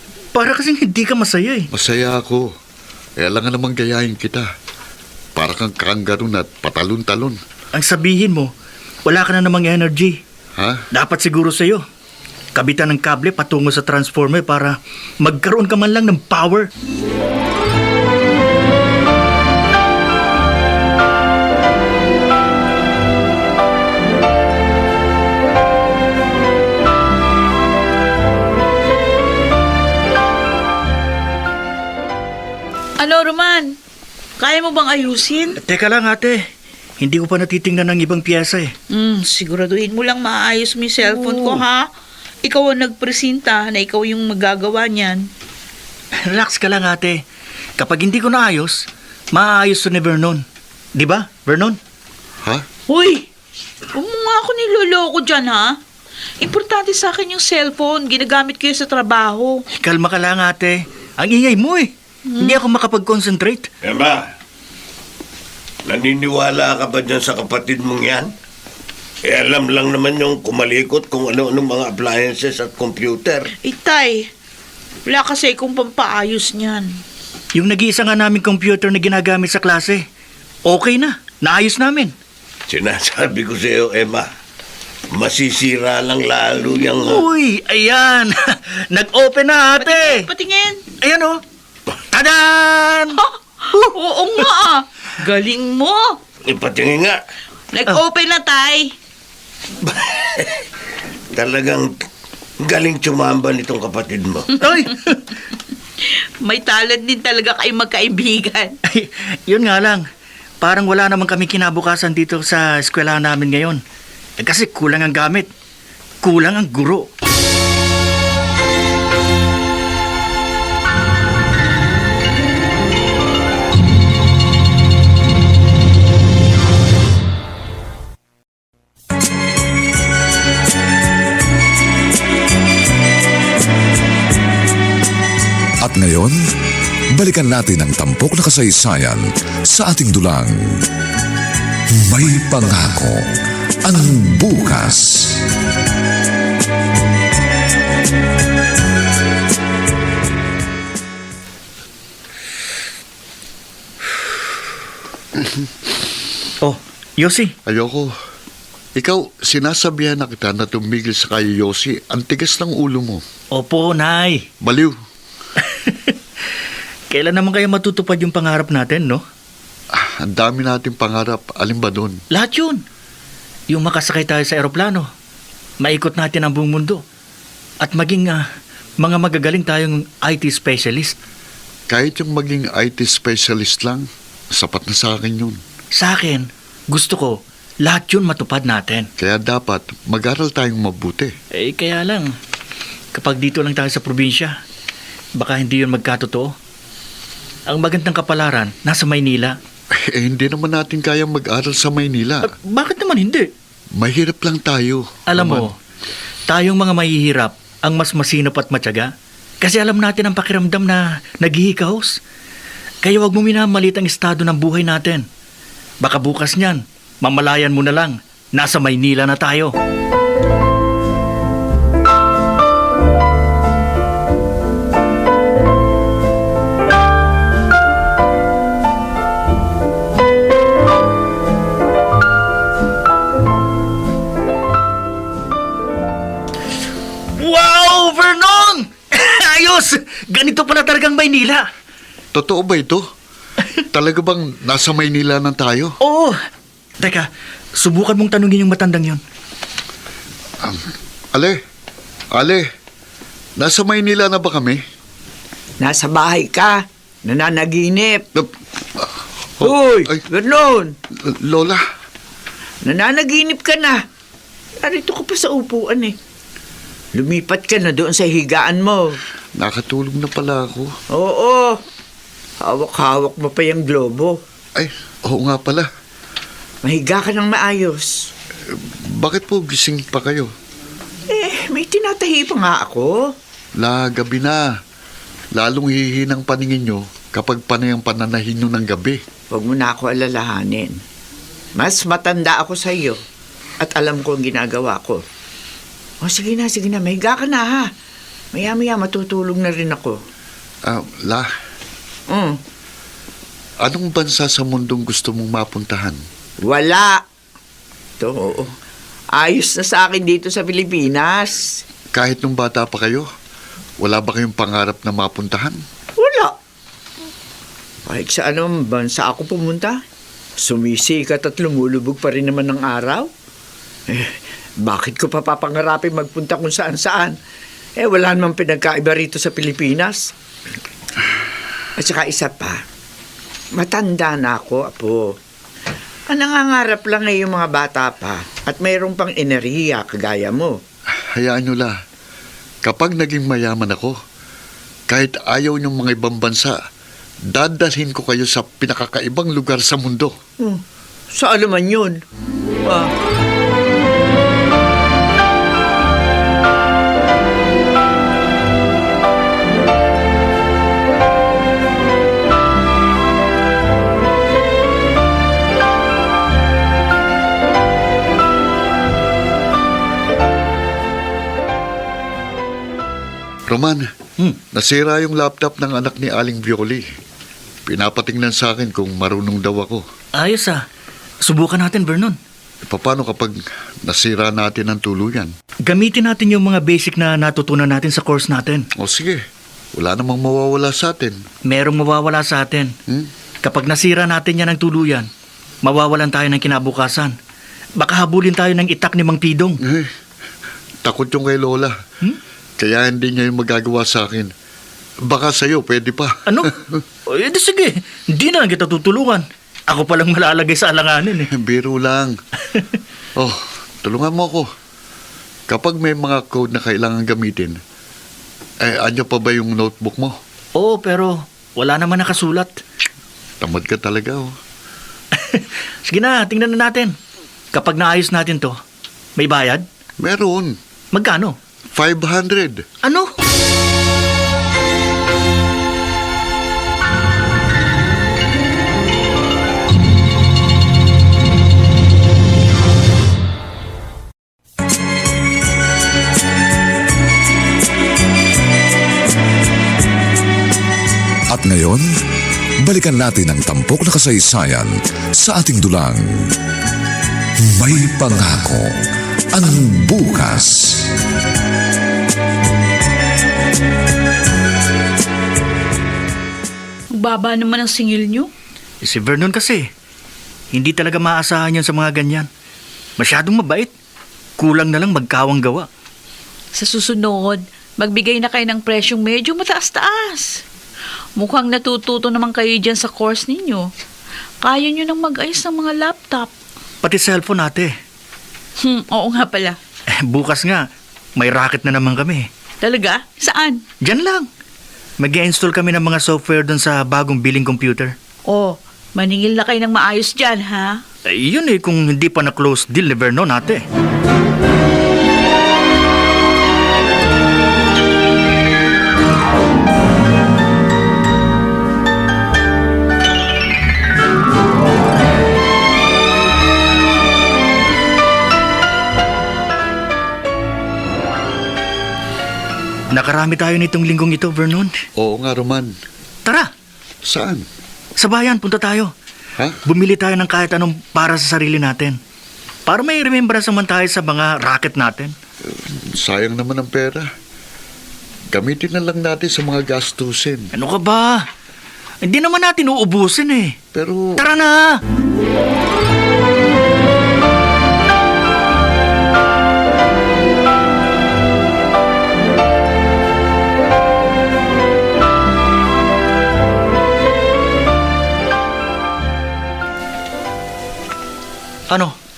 Para kasing hindi ka masaya eh. Masaya ako. Eh, alam nga namang gayahin kita. Para kang kangaroon at patalon-talon. Ang sabihin mo, wala ka na namang energy. Ha? Dapat siguro sa'yo. Kabitan ng kable patungo sa transformer para magkaroon ka man lang ng power. Ano, Kaya mo bang ayusin? Teka lang ate, hindi ko pa natitingnan ng ibang piyesa eh. Hmm, siguraduhin mo lang maayos mo yung cellphone ko, ha? Ikaw ang nagpresenta na ikaw yung magagawa niyan. Relax ka lang ate. Kapag hindi ko naayos, maayos to ni Vernon. Di ba, Vernon? Ha? Hoy! Huwag mo nga ako niloloko dyan, ha? Importante sa akin yung cellphone. Ginagamit ko yun sa trabaho. Kalma ka lang ate. Ang ingay mo eh. Hindi ako makapag-concentrate. Emma, naniniwala ka ba dyan sa kapatid mong yan? Eh, alam lang naman yung kumalikot kung ano-anong mga appliances at computer. Itay, wala kasi akong pampaayos niyan. Yung nag-iisa nga namin computer na ginagamit sa klase, okay na. Naayos namin. Sinasabi ko sa iyo, Emma, masisira lang lalo yung... Uy, ayan. Nag-open na ate. Patingin! Ayan oh. Tadan! Oo nga ah. Galing mo. Ipatingin nga, Nag-open na, Tay. talagang galing tsumamba nitong kapatid mo. Ay, May talent din talaga kayo magkaibigan. ay, yun nga lang. Parang wala naman kami kinabukasan dito sa eskwelahan namin ngayon. Eh, kasi kulang ang gamit. Kulang ang guro. Balikan natin ang tampok na kasaysayan sa ating dulang. May pangako ang bukas. Oh, Yossi. Ayoko. Ikaw, sinasabihan na kita na tumigil sa kay Yossi. Ang tigas ng ulo mo. Opo, Nay. Baliw. Kailan naman kaya matutupad yung pangarap natin, no? Ah, ang dami nating pangarap. Alin ba doon? Lahat yun. Yung makasakay tayo sa eroplano. Maikot natin ang buong mundo. At maging ah, mga magagaling tayong IT specialist. Kahit yung maging IT specialist lang, sapat na sa akin yun. Sa akin, gusto ko, lahat yun matupad natin. Kaya dapat mag-aral tayong mabuti. Eh, kaya lang, kapag dito lang tayo sa probinsya, baka hindi yun magkatotoo. Ang magandang kapalaran, nasa Maynila. Eh, hindi naman natin kayang mag-aral sa Maynila. Ah, bakit naman hindi? Mahirap lang tayo. Alam Naman. mo, tayong mga mahihirap ang mas masinop at matyaga. Kasi alam natin ang pakiramdam na naghihikaos. Kaya wag mo minamalit ang estado ng buhay natin. Baka bukas niyan, mamalayan mo na lang, nasa Maynila na tayo. Maynila. Totoo ba ito? Talaga bang nasa Maynila na tayo? Oo. Teka, subukan mong tanungin yung matandang yon. Ale, Ale, nasa Maynila na ba kami? Nasa bahay ka. Nananaginip. Up- Uy, Ay, Vernon! Lola, Nananaginip ka na. Narito ka pa sa upuan eh. Lumipat ka na doon sa higaan mo. Nakatulog na pala ako. Oo. Hawak-hawak mo pa yung globo. Ay, oo nga pala. Mahiga ka ng maayos. Bakit po gising pa kayo? Eh, may tinatahi pa nga ako. La, gabi na. Lalong hihinang paningin nyo kapag panay ang pananahin nyo ng gabi. Huwag mo na ako alalahanin. Mas matanda ako sa iyo. At alam ko ang ginagawa ko. O sige na, sige na, mahiga ka na ha. Maya-maya matutulog na rin ako. Ah, La, Mm. anong bansa sa mundong gusto mong mapuntahan? Wala. To, ayos na sa akin dito sa Pilipinas. Kahit nung bata pa kayo, wala ba kayong pangarap na mapuntahan? Wala. Kahit sa anong bansa ako pumunta, sumisikat at lumulubog pa rin naman ng araw. Eh, bakit ko pa papangarapin magpunta kung saan saan? Eh, wala namang pinagkaiba rito sa Pilipinas. At saka isa pa, matanda na ako, apo. Ang nangangarap lang ay yung mga bata pa at mayroong pang enerhiya kagaya mo. Hayaan nyo la, kapag naging mayaman ako, kahit ayaw niyong mga ibang bansa, dadalhin ko kayo sa pinakakaibang lugar sa mundo. Hmm, saan naman yun? Ah, Roman, nasira yung laptop ng anak ni Aling Violi. Pinapatingnan sa akin kung marunong daw ako. Ayos ah. Subukan natin, Vernon. E, Paano kapag nasira natin ang tuluyan? Gamitin natin yung mga basic na natutunan natin sa course natin. O sige, wala namang mawawala sa atin. Merong mawawala sa atin. Hmm? Kapag nasira natin yan ng tuluyan, mawawalan tayo ng kinabukasan. Baka habulin tayo ng itak ni Mang Pidong. Eh, takot yung kay Lola. Hmm? Kaya hindi niya yung magagawa sa akin. Baka sa'yo, pwede pa. Ano? o, edi sige. Hindi na lang kita tutulungan. Ako palang malalagay sa alanganin eh. Biro lang. Oh, tulungan mo ako. Kapag may mga code na kailangan gamitin, eh, ano pa ba yung notebook mo? Oo, pero wala naman nakasulat. Tamad ka talaga, oh. Sige na, tingnan na natin. Kapag naayos natin to, may bayad? Meron. Magkano? 500. Ano? At ngayon, balikan natin ang tampok na kasaysayan sa ating dulang. May pangako ang bukas. Ang baba naman ang singil nyo. Eh, Si Vernon kasi, hindi talaga maasahan yan sa mga ganyan. Masyadong mabait. Kulang na lang magkawang gawa. Sa susunod, magbigay na kayo ng presyong medyo mataas-taas. Mukhang natututo naman kayo dyan sa course ninyo. Kaya nyo nang mag-ayos ng mga laptop. Pati cellphone ate. Hmm, oo nga pala. Eh, bukas nga, may racket na naman kami. Talaga? Saan? Diyan lang. mag install kami ng mga software doon sa bagong billing computer. Oh, maningil na kayo ng maayos dyan, ha? Eh, yun eh kung hindi pa na-close deal ni Vernon ate. Nakarami tayo nitong linggong ito, Vernon. Oo nga, Roman. Tara, Saan? sa bayan, punta tayo. Ha? Bumili tayo ng kahit anong para sa sarili natin. Para may remembrance naman tayo sa mga racket natin. Sayang naman ang pera. Gamitin na lang natin sa mga gastusin. Ano ka ba? Hindi naman natin uubusin eh. Pero... Tara na! Ano?